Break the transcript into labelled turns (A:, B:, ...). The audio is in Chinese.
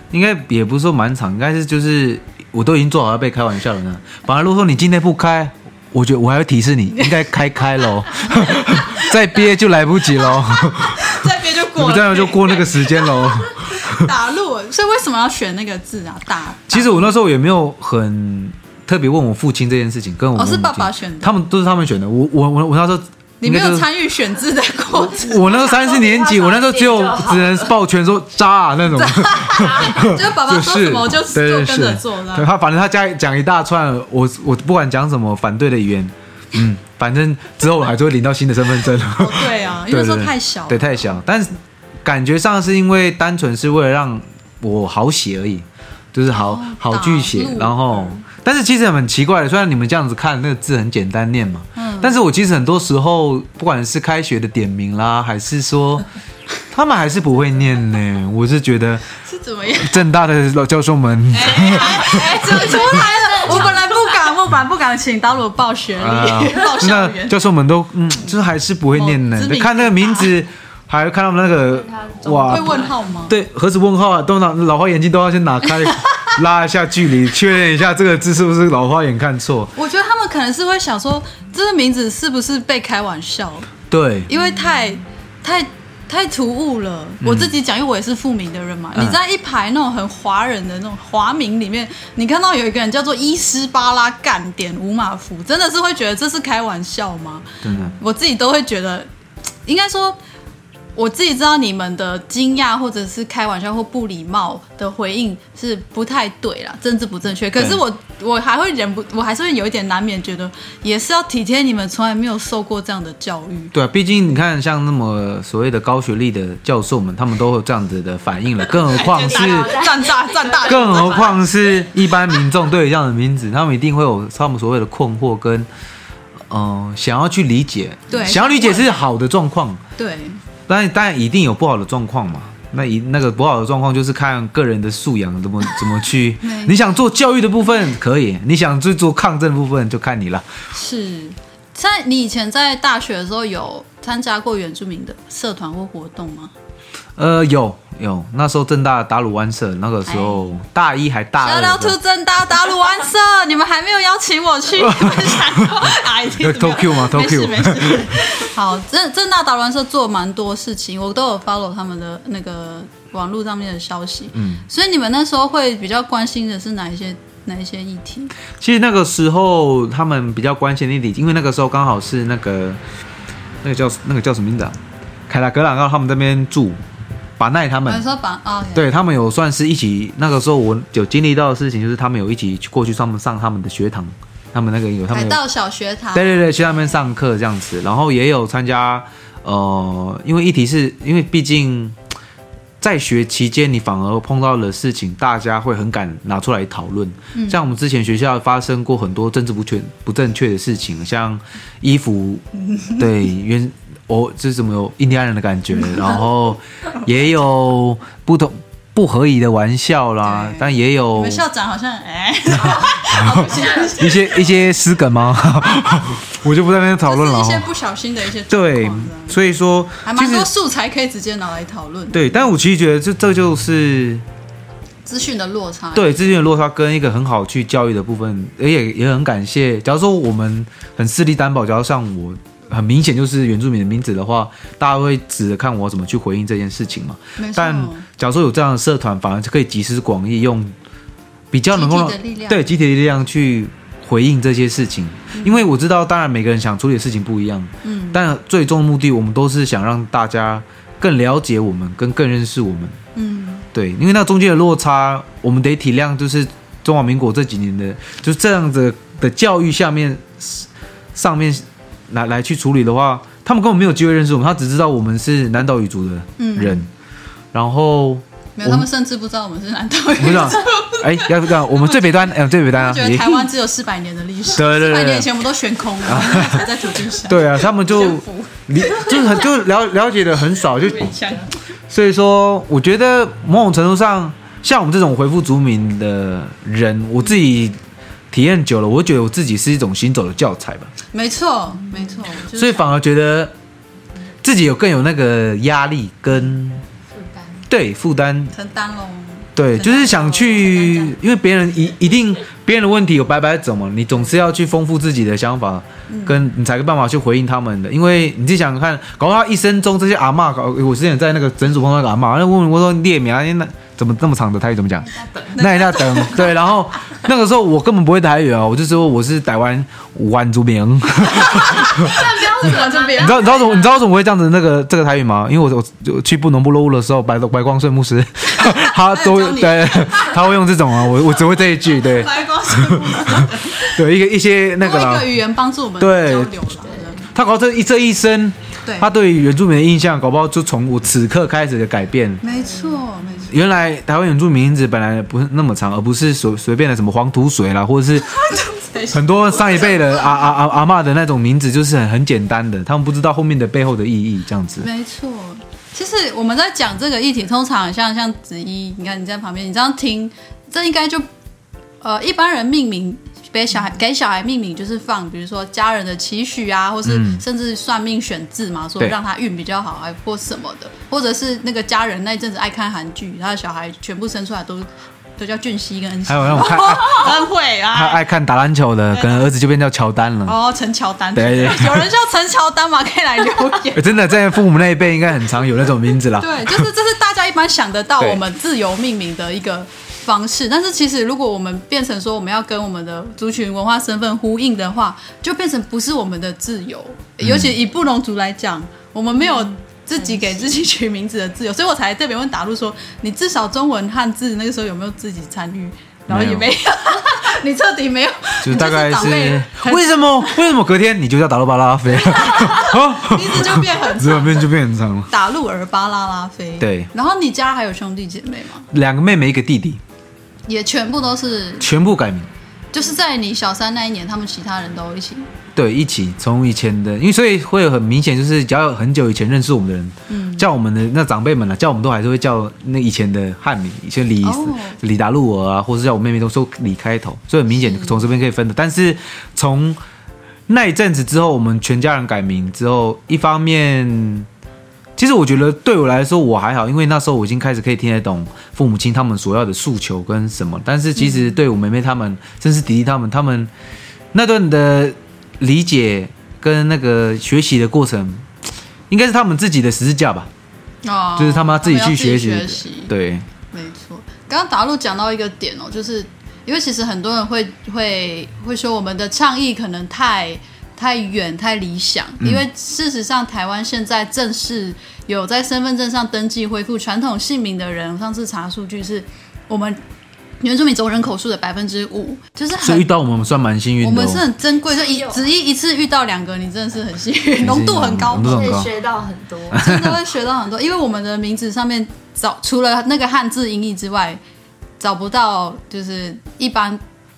A: 应该也不是说蛮常，应该是就是我都已经做好要被开玩笑了呢。反而如果说你今天不开，我觉得我还要提示你应该开开喽，再憋就来不及喽，
B: 再憋就过了，
A: 这样就过那个时间喽。
B: 打路，所以为什么要选那个字啊？打，打
A: 其实我那时候也没有很特别问我父亲这件事情，跟我
B: 哦是爸爸选的。
A: 他们都是他们选的。我我我我那时候
B: 你没有参与选字的过程，
A: 就是我那时候三四年级，我那时候只有只能抱拳说渣啊那种，
B: 就是爸爸说什么我就
A: 对对
B: 就跟着做
A: 对
B: 了。
A: 他反正他家讲一大串，我我不管讲什么反对的语言，嗯，反正之后我还是会领到新的身份证。
B: 哦，对啊，因为那时候太小了，
A: 对，太小。但是感觉上是因为单纯是为了让我好写而已，就是好、
B: 哦
A: 好句
B: 写
A: 然后，但是其实很奇怪的，虽然你们这样子看那个字很简单念嘛，
B: 嗯
A: 但是我其实很多时候不管是开学的点名啦，还是说 他们还是不会念呢。我是觉得
B: 是怎么样？
A: 正大的老教授们。
B: 哎，怎么出来了？我本来不敢，我本来不敢请刀鲁报学
A: 啊
B: 历，报校
A: 那
B: 园。
A: 教授们都嗯，就是还是不会念呢看那个名字，还看他们那个哇
B: 会，问号吗？
A: 对，何止问号啊，都拿老花眼镜都要先拿开，拉一下距离，确认一下这个字是不是老花眼看错。
B: 我觉得他们可能是会想说，这个名字是不是被开玩笑？
A: 对，
B: 因为太太太突兀了。我自己讲，因为我也是复名的人嘛。
A: 嗯
B: 你在一排那种很华人的那种华名里面，你看到有一个人叫做伊斯巴拉干点五马符，真的是会觉得这是开玩笑吗？
A: 真的。
B: 我自己都会觉得，应该说，我自己知道你们的惊讶或者是开玩笑或不礼貌的回应是不太对啦，政治不正确。可是我我还会忍不，我还是会有一点难免觉得，也是要体贴你们从来没有受过这样的教育。
A: 对啊，毕竟你看，像那么所谓的高学历的教授们，他们都有这样子的反应了，更何况 是，
B: 站大站大，
A: 更何况是一般民众对于这样的名字，他们一定会有他们所谓的困惑跟，嗯、呃，想要去理解，
B: 对
A: 想要理解是好的状况，
B: 对。
A: 当然当然一定有不好的状况嘛。那一那个不好的状况就是看个人的素养怎么 怎么去。你想做教育的部分可以，你想去做抗争的部分就看你了。
B: 是在你以前在大学的时候有参加过原住民的社团或活动吗？
A: 呃，有有，那时候正大打鲁湾社那个时候大一还大二的时候，
B: 小聊图正大打鲁湾社，你们还没有邀请我去分享过啊？一定
A: 有 Tokyo 吗
B: 没事
A: Tokyo
B: 没事。好，正正大打鲁湾社做蛮多事情，我都有 follow 他们的那个网络上面的消息。
A: 嗯，
B: 所以你们那时候会比较关心的是哪一些哪一些议题？
A: 其实那个时候他们比较关心的一点，因为那个时候刚好是那个那个叫那个叫什么名字啊？凯拉格朗奥他们这边住，巴奈他
B: 我
A: 们。
B: 说把啊，
A: 对他们有算是一起，那个时候我有经历到的事情，就是他们有一起去过去上面上他们的学堂，他们那个有他们有
B: 海盗小学堂。
A: 对对对，去那边上课这样子，然后也有参加，呃，因为议题是因为毕竟在学期间，你反而碰到的事情，大家会很敢拿出来讨论。
B: 嗯
A: 像我们之前学校发生过很多政治不确不正确的事情，像衣服，对原我这是怎么有印第安人的感觉，然后也有不同不合宜的玩笑啦，但也
B: 你
A: 有
B: 们校长好像哎，
A: 一些一些私梗吗？我就不在那边讨论了
B: 一些不小心的一些对，
A: 所以说还
B: 蛮多素材可以直接拿来讨论。
A: 对，但我其实觉得这这就是
B: 资讯的落差。
A: 对资讯的落差跟一个很好去教育的部分，而且也很感谢。假如说我们很势力担保，假如像我很明显就是原住民的名字的话，大家会指着看我怎么去回应这件事情嘛。但假如说有这样的社团，反而就可以集思广益，用比较能够对
B: 集体的力量
A: 去回应这些事情。因为我知道，当然每个人想处理的事情不一样，
B: 嗯，
A: 但最终的目的，我们都是想让大家更了解我们，跟更认识我们。
B: 嗯，
A: 对，因为那中间的落差，我们得体谅，就是中华民国这几年的，就是这样子的教育下面上面来来去处理的话，他们根本没有机会认识我们，他只知道我们是南岛语族的人，
B: 嗯
A: 然后
B: 没有，他们甚至不知道我们是南岛语
A: 我想，哎，要不这样我们最北端，哎，最北端啊，
B: 觉得台湾只有四百年的历史，
A: 对对对
B: 四百年以前我们都悬空了，现在才在土地上。
A: 对啊，他们就
B: 征服
A: 理就是很 就了了解的很少，就所以说，我觉得某种程度上，像我们这种回复族民的人，我自己体验久了，我觉得我自己是一种行走的教材吧，
B: 没错，没错，就是
A: 所以反而觉得自己有更有那个压力跟负担对负担，
B: 承担喽。
A: 对，就是想去，因为别人一一定别人的问题有白白走嘛，你总是要去丰富自己的想法，跟你才有办法去回应他们的。因为你自己想想看，搞到他一生中这些阿嬷，搞我之前在那个诊所碰到那个阿嬷，那问我说列名啊，那怎么这么长的台语怎么讲？那一下等 对，然后那个时候我根本不会台语啊，我就说我是台湾原住民。你知道你知道怎么你知道怎么会这样子那个这个台语吗？因为我我去布农部落务的时候，白白光顺牧师 他都对，他会用这种啊，我我只会这一句对。白光顺牧师 对一个一些那个啦，
B: 一个语言帮助我们
A: 对
B: 交流
A: 他搞这一这一生。对他对于原住民的印象，搞不好就从我此刻开始的改变。
B: 没错，没错。
A: 原来台湾原住民名字本来不是那么长，而不是随随便的什么黄土水啦，或者是很多上一辈的 阿阿阿阿嬷的那种名字，就是很很简单的，他们不知道后面的背后的意义，这样子。
B: 没错，其实我们在讲这个议题，通常像像子怡，你看你在旁边，你这样听，这应该就呃一般人命名。给小孩给小孩命名就是放，比如说家人的期许啊，或是甚至算命选字嘛，说让他运比较好，还或什么的，或者是那个家人那一阵子爱看韩剧，他的小孩全部生出来都都叫俊熙跟恩熙，
A: 还有那种看
B: 恩惠啊，
A: 他爱看打篮球的，可能儿子就变叫乔丹了。
B: 哦，陈乔丹，
A: 对，
B: 有人叫陈乔丹嘛？可以来留言。
A: 真的，在父母那一辈应该很常有那种名字啦。
B: 对，就是这是大家一般想得到我们自由命名的一个。方式，但是其实如果我们变成说我们要跟我们的族群文化身份呼应的话，就变成不是我们的自由。尤其以布农族来讲，我们没有自己给自己取名字的自由，所以我才特别问达陆说：“你至少中文汉字那个时候有没有自己参与？”然后也没有，你彻底没有，
A: 就大概是为什么？为什么隔天你就叫达陆巴拉拉飞？
B: 名字就变很长，
A: 名字就变很长了。
B: 达陆尔巴拉拉飞。
A: 对，
B: 然后你家还有兄弟姐妹吗？
A: 两个妹妹，一个弟弟。
B: 也全部都是
A: 全部改名，
B: 就是在你小三那一年，他们其他人都一起。
A: 对，一起从以前的，因为所以会有很明显，就是只要有很久以前认识我们的人，嗯，叫我们的那长辈们呢，叫我们都还是会叫那以前的汉名，以前李、哦、李达路尔啊，或是叫我妹妹都说李开头，所以很明显从这边可以分的。但是从那一阵子之后，我们全家人改名之后，一方面。其实我觉得对我来说我还好，因为那时候我已经开始可以听得懂父母亲他们所要的诉求跟什么。但是其实对我妹妹他们，甚至弟弟他们，他们那段的理解跟那个学习的过程，应该是他们自己的十字架吧？哦，就是他们要自己去学习。学习对，
B: 没错。刚刚达陆讲到一个点哦，就是因为其实很多人会会会说我们的倡议可能太。太远太理想，因为事实上，台湾现在正式有在身份证上登记恢复传统姓名的人，上次查数据是我们原住民总人口数的百分之五，就是很
A: 遇到我们算蛮幸运的。
B: 我们是很珍贵，就一只一一次遇到两个，你真的是很幸运，浓度很高，
C: 可以学到很多，
B: 真的会学到很多。因为我们的名字上面找除了那个汉字音译之外，找不到就是一般。